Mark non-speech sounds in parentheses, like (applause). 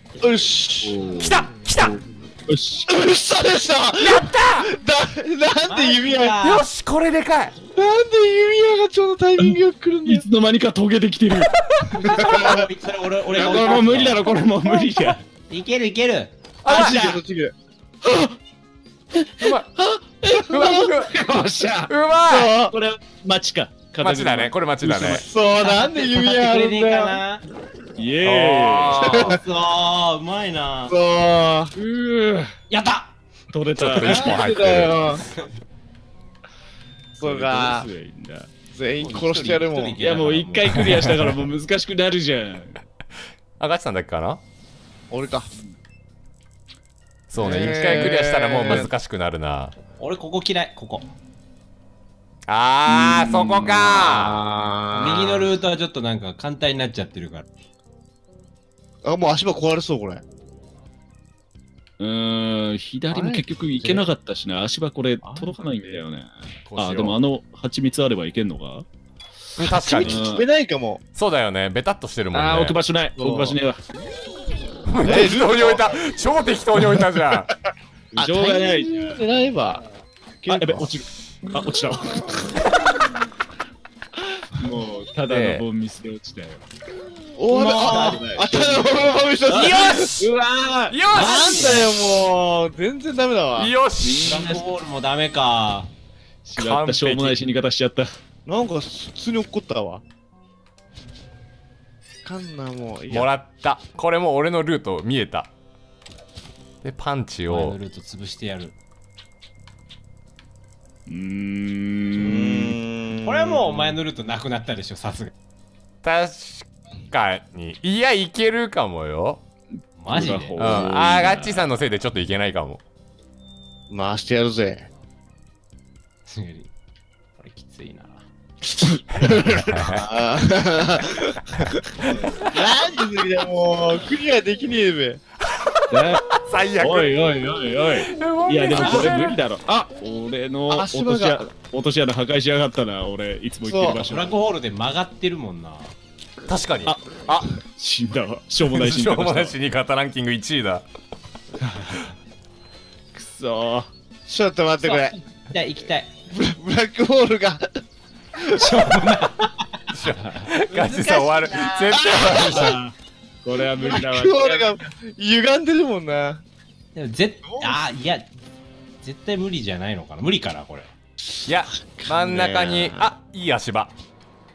よし。来た来たよし。嘘でしょやっただ、なんで弓矢、マジかよしこれでかいなんで弓矢がちょうどタイミングよく来るんだよ。いつの間にかトゲてきてる。それ俺、俺がこれもう無理だろ、これもう無理だ。いけるいける。あ、そっち行け、そっち行け。うまいうまいうよっしゃ。うまいこれ、町か。町だねこれ町だねそう、なんで弓矢あるんだよ。な。イエーイ。そう、うまいな。そう。うーやった取れた。ちょっと一本入ってだるよ。そうか全員殺してやるもん。いやもう一回クリアしたからもう難しくなるじゃん。あガチさんだけかな？俺か。そうね一回クリアしたらもう難しくなるな俺ここ嫌い、ここ。あーそこかあ右のルートはちょっとなんか簡単になっちゃってるから。あ、もう足場壊れそう、これ。うーん、左も結局行けなかったしな。足場これ届かないんだよね。あ、でもあの蜂蜜あればいけんのか？うん確かにべないかも。そうだよねベタっとしてるもんねあー、置く場所ない。置く場所ねえわ。適当に置いた超適当に置いたじゃんしょうがない。狙えば。あ、やべ、落ちる。あ、落ちたわ。もう、ただのボンミスで落ちたよ。おわあ、あただのボムした。よしうわよなんしだよ、もう。全然ダメだわ。よしブラックホールもダメか。しまった、しょうもない死に方しちゃった。なんか普通に落っこったわ。かんな、もう。もらったこれも俺のルート見えたでパンチを前のルート潰してやる。うー。うんこれはもう前のルートなくなったでしょ、さすが。確かにいやいけるかもよマジで？ほうんあーガッチさんのせいでちょっといけないかも回してやるぜ。これきついな。なん (laughs) (laughs) でだよ、もう。クリアできねえべ。(laughs) 最悪おいおいおいおい。いや、でもこれ無理だろ。あ俺の落とし穴、落とし穴破壊しやがったな。俺、いつも行ってる場所ブラッ。クホールで曲がってるもんな。確かにああ死んだわ。しょうもない死にしょう。もない死に方ランキング1位だ (laughs) くそー。ちょっと待ってくれ。行きたい、行きたい。ブラックホールが。(laughs) ガチさん終わる絶対終わるじゃんこれは無理だわッ。クホールが歪んでるもんな。でもぜあいや絶対無理じゃないのかな無理かなこれいや真ん中にあいい足場